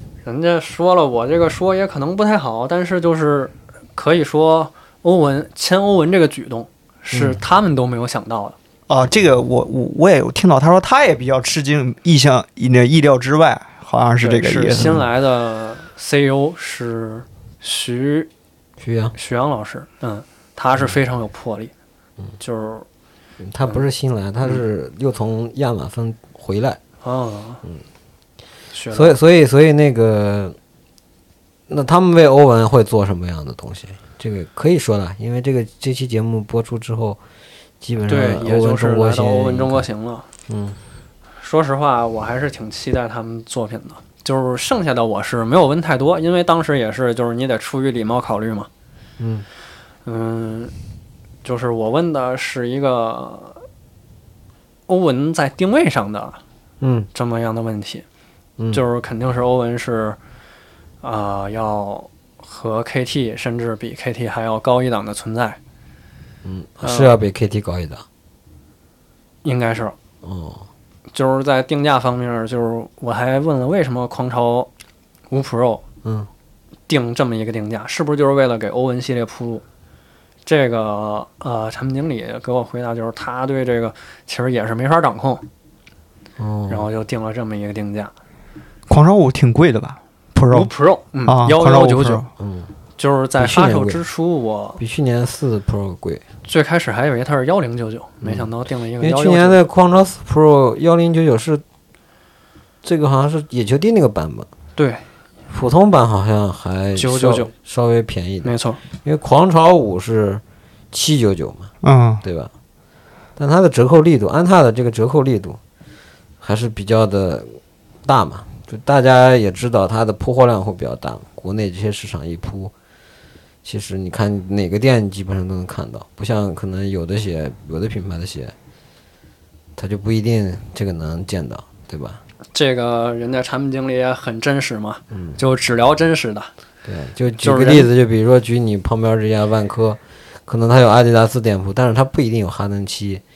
人家说了，我这个说也可能不太好，但是就是可以说欧文签欧文这个举动是他们都没有想到的，哦，这个我我我也有听到，他说他也比较吃惊，意向那意料之外，好像是这个是意思。新来的 CEO 是徐徐阳，徐阳老师，嗯，他是非常有魄力，就是他不是新来，他是又从亚马逊回来，啊，嗯，学所以以所以所以那个，那他们为欧文会做什么样的东西？这个可以说了，因为这个这期节目播出之后，基本上对，也欧文就是中国来到行，欧文中国行了。嗯，说实话，我还是挺期待他们作品的。就是剩下的我是没有问太多，因为当时也是，就是你得出于礼貌考虑嘛。嗯嗯，就是我问的是一个欧文在定位上的嗯这么样的问题，嗯，就是肯定是欧文是啊、呃要和 KT 甚至比 KT 还要高一档的存在，嗯呃是要比 KT 高一档应该是哦，就是在定价方面儿，就是我还问了为什么狂潮五 Pro 嗯定这么一个定价，是不是就是为了给欧文系列铺路？这个呃，产品经理给我回答就是他对这个其实也是没法掌控，嗯哦，然后就定了这么一个定价，狂潮五挺贵的吧五？Pro Pro 嗯啊，幺狂潮幺五九 Pro 九，嗯，就是在比去年发售贵之初，我比去年四 Pro 贵，最开始还以为它是幺零九九，嗯没想到定了一因个为幺去年幺九。的狂潮四 Pro 幺零九九是这个好像是野球帝那个版本，对，普通版好像还999稍稍微便宜点。没错，因为狂潮五是七九九嘛，嗯，对吧？但它的折扣力度，安踏的这个折扣力度还是比较的大嘛，就大家也知道它的铺货量会比较大，国内这些市场一铺，其实你看哪个店基本上都能看到，不像可能有的鞋，有的品牌的鞋，它就不一定这个能见到，对吧？这个人家产品经理也很真实嘛，嗯就只聊真实的。对，就举就是个人例子，就比如说举你旁边这家万科，可能它有阿迪达斯店铺，但是它不一定有哈登七。